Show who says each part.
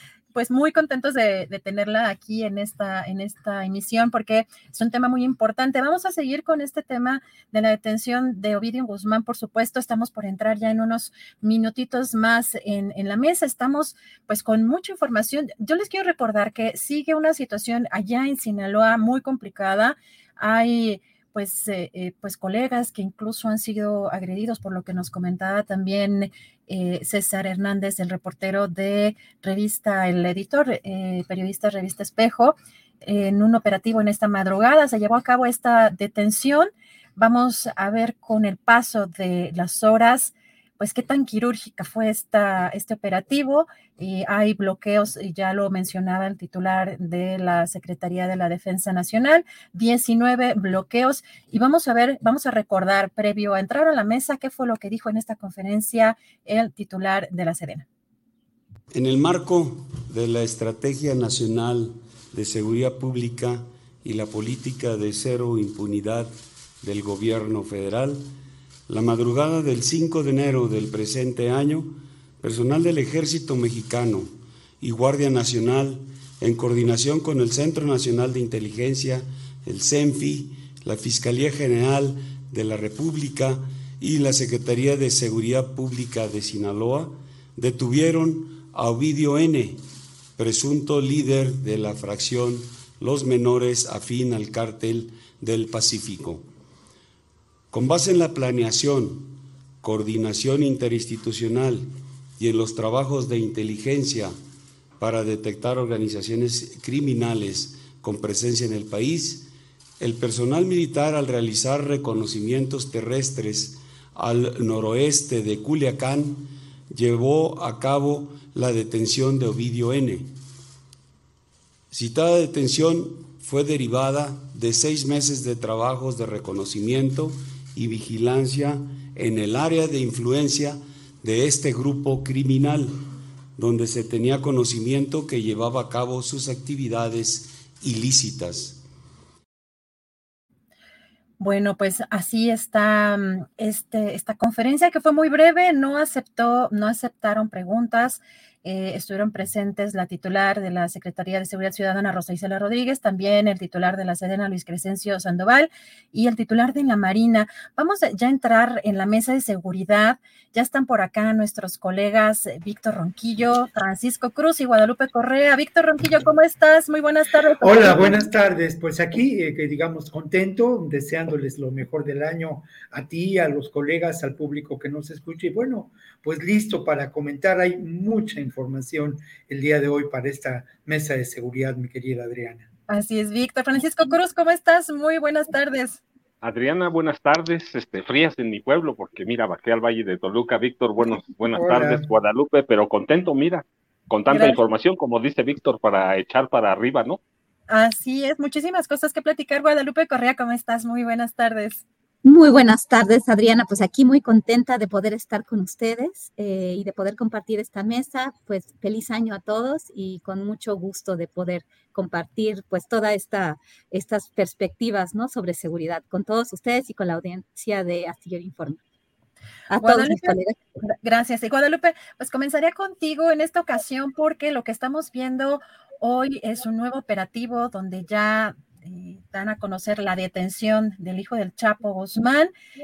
Speaker 1: Pues muy contentos de, tenerla aquí en esta, en esta emisión porque es un tema muy importante. Vamos a seguir con este tema de la detención de Ovidio Guzmán, por supuesto. Estamos por entrar ya en unos minutitos más en, en la mesa. Estamos pues con mucha información. Yo les quiero recordar que sigue una situación allá en Sinaloa muy complicada. Hay pues, eh, eh, pues colegas que incluso han sido agredidos, por lo que nos comentaba también eh, César Hernández, el reportero de revista, el editor, periodista de revista Espejo, en un operativo en esta madrugada. Se llevó a cabo esta detención. Vamos a ver con el paso de las horas pues qué tan quirúrgica fue esta, este operativo. Y hay bloqueos, y ya lo mencionaba el titular de la Secretaría de la Defensa Nacional, 19 bloqueos. Y vamos a ver, vamos a recordar previo a entrar a la mesa qué fue lo que dijo en esta conferencia el titular de la Serena.
Speaker 2: En el marco de la Estrategia Nacional de Seguridad Pública y la política de cero impunidad del gobierno federal, la madrugada del 5 de enero del presente año, personal del Ejército Mexicano y Guardia Nacional, en coordinación con el Centro Nacional de Inteligencia, el CENFI, la Fiscalía General de la República y la Secretaría de Seguridad Pública de Sinaloa, detuvieron a Ovidio N., presunto líder de la fracción Los Menores afín al cártel del Pacífico. Con base en la planeación, coordinación interinstitucional y en los trabajos de inteligencia para detectar organizaciones criminales con presencia en el país, el personal militar al realizar reconocimientos terrestres al noroeste de Culiacán llevó a cabo la detención de Ovidio N. Citada detención fue derivada de seis meses de trabajos de reconocimiento y vigilancia en el área de influencia de este grupo criminal, donde se tenía conocimiento que llevaba a cabo sus actividades ilícitas.
Speaker 1: Bueno, pues así está mm, este, esta conferencia que fue muy breve, no aceptó, no aceptaron preguntas. Eh, estuvieron presentes la titular de la Secretaría de Seguridad Ciudadana, Rosa Isela Rodríguez, también el titular de la Sedena, Luis Crescencio Sandoval, y el titular de la Marina. Vamos ya a entrar en la mesa de seguridad. Ya están por acá nuestros colegas eh, Víctor Ronquillo, Francisco Cruz y Guadalupe Correa. Víctor Ronquillo, ¿cómo estás? Muy buenas tardes.
Speaker 3: Hola, buenas tardes. Pues aquí, eh, digamos, contento, deseándoles lo mejor del año a ti, a los colegas, al público que nos escuche. Y bueno, pues listo para comentar. Hay mucha información información el día de hoy para esta mesa de seguridad, mi querida Adriana.
Speaker 1: Así es, Víctor. Francisco Cruz, ¿cómo estás? Muy buenas tardes.
Speaker 4: Adriana, buenas tardes, este, frías en mi pueblo, porque mira, bajé al Valle de Toluca, Víctor, buenos, buenas tardes, Guadalupe, pero contento, mira, con tanta información, como dice Víctor, para echar para arriba, ¿no?
Speaker 1: Así es, muchísimas cosas que platicar. Guadalupe Correa, ¿cómo estás? Muy buenas tardes.
Speaker 5: Muy buenas tardes, Adriana. Pues aquí muy contenta de poder estar con ustedes eh, y de poder compartir esta mesa. Pues feliz año a todos y con mucho gusto de poder compartir pues toda esta estas perspectivas, ¿no? Sobre seguridad con todos ustedes y con la audiencia de Astillero Informe.
Speaker 1: A todos. Gracias. Y Guadalupe, pues comenzaría contigo en esta ocasión porque lo que estamos viendo hoy es un nuevo operativo donde ya eh, dan a conocer la detención del hijo del Chapo Guzmán.